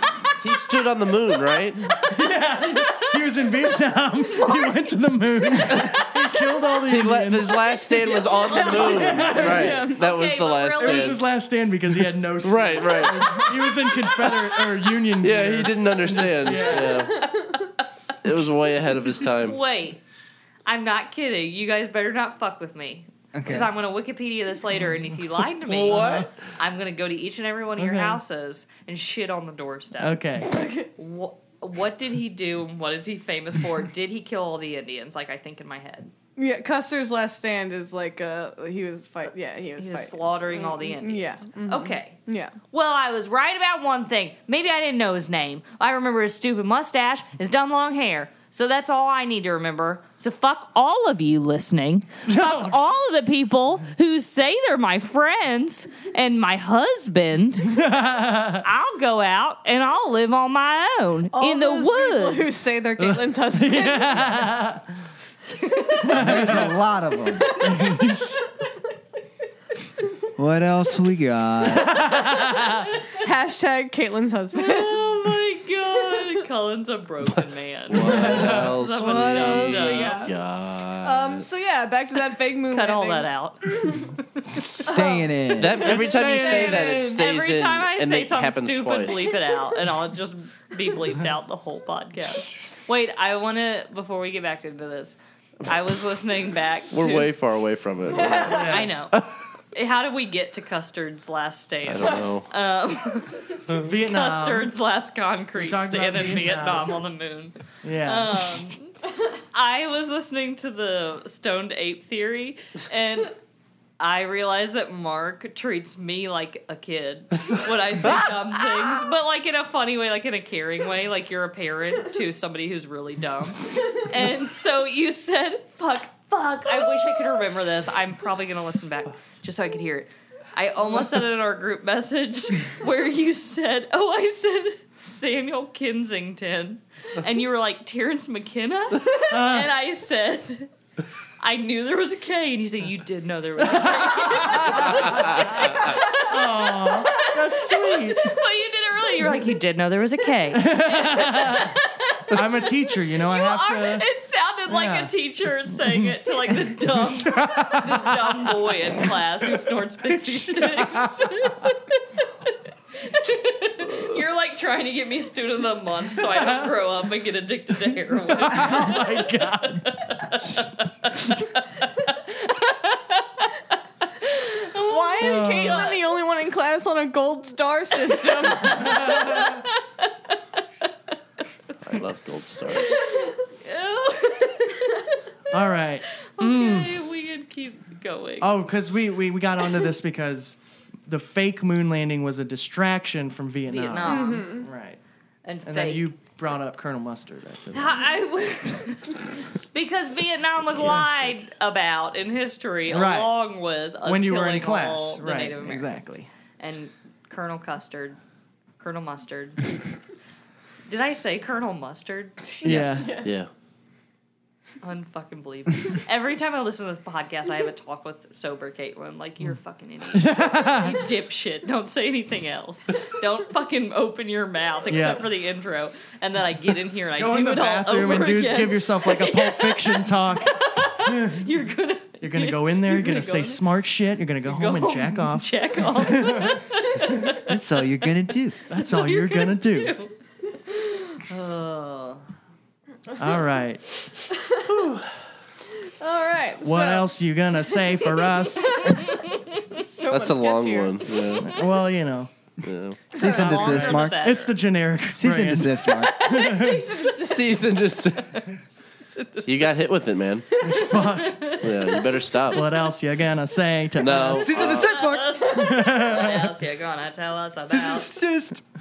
he stood on the moon, right? He was in Vietnam. he went to the moon. he killed all the He let, Indians. his last stand was on the moon. Right. That was Okay, the but last really- It was his stand. last stand because he had no. Right. Right, right. He was in Confederate or Union. Yeah, gear. he didn't understand. Yeah. It was way ahead of his time. Wait, I'm not kidding. You guys better not fuck with me. Because I'm going to Wikipedia this later, and if you lied to me, What? I'm going to go to each and every one of your Okay. houses and shit on the doorstep. Okay. What, what did he do, and what is he famous for? did he kill all the Indians, like I think in my head? Yeah, Custer's last stand is like uh he was fight. Yeah, he was, He was fighting. slaughtering all the Indians. Yeah, mhm. Mm-hmm. Okay. yeah. Well, I was right about one thing. Maybe I didn't know his name. I remember his stupid mustache, his dumb long hair. So that's all I need to remember. So fuck all of you listening. Fuck all of the people who say they're my friends and my husband. I'll go out and I'll live on my own All in the those people Who woods. say they're Caitlin's husband? There's a lot of them. what else we got? Hashtag Caitlin's husband. Oh my god, Cullen's a broken man. Well, What else we sweet got? God. Um. So yeah, back to that fake moon. Cut all landing. that out. Staying in. That every time you say staying that, it in. stays Every in, time I and say it something happens stupid, twice. bleep it out, and I'll just be bleeped out the whole podcast. Wait, I want to before we get back into this. I was listening back. We're to, way far away from it. I know. How did we get to Custard's last I stand? don't know. Um, Vietnam. Custard's last concrete talked stand in about Vietnam on the moon. Yeah. Um, I was listening to the stoned ape theory, and I realized that Mark treats me like a kid when I say dumb things, but like in a funny way, like in a caring way, like you're a parent to somebody who's really dumb. And so you said, "Fuck, fuck." I wish I could remember this. I'm probably gonna listen back just so I could hear it. I almost said it in our group message where you said, "Oh, I said Samuel Kensington," and you were like Terrence McKenna, and I said. I knew there was a K, and you said you did know there was a K. that's sweet. but you didn't really. You were like, you did know there was a K. I'm a teacher, you know. I have Our- to. it sounded like Yeah. a teacher saying it to like the dumb, the dumb boy in class who snorts pixie sticks. You're like trying to get me student of the month so I don't grow up and get addicted to heroin. oh my god. Why is Caitlin the only one in class on a gold star system? I love gold stars. All right. okay, we can keep going. Hmm. Oh, because we, we we got onto this because the fake moon landing was a distraction from Vietnam. Vietnam. Right. And, Mm-hmm. And fake. then you brought up Colonel Mustard after that. I w- because Vietnam was lied about in history, Right. along with us when you were killing in all class, the right? Native Americans. Exactly. And Colonel Custard, Colonel Mustard. Did I say Colonel Mustard? Yeah. yeah. Unfucking believable. Every time I listen to this podcast, I have a talk with sober Caitlin. Like, you're a fucking idiot. you dipshit. Don't say anything else. Don't fucking open your mouth except Yeah. for the intro. And then I get in here and I Go do in the it all bathroom over and do, again. give yourself like a Pulp Fiction talk. you're gonna You're gonna go in there. You're gonna, gonna go say in- smart shit. You're gonna go home and home jack and off. Jack off. That's all you're gonna do. That's all you're gonna, do. Oh. All right. All right. What else you gonna say for us? So That's a much long catchier. one. Yeah. well, you know, yeah. Cease and Longer desist, the Mark. better. it's the generic. Cease and brand. desist, Mark. Season just. you got hit with it, man. It's fuck. Yeah, you better stop. What else you gonna say to No. us? Uh, Cease and desist, Mark. What else you gonna tell us Cease and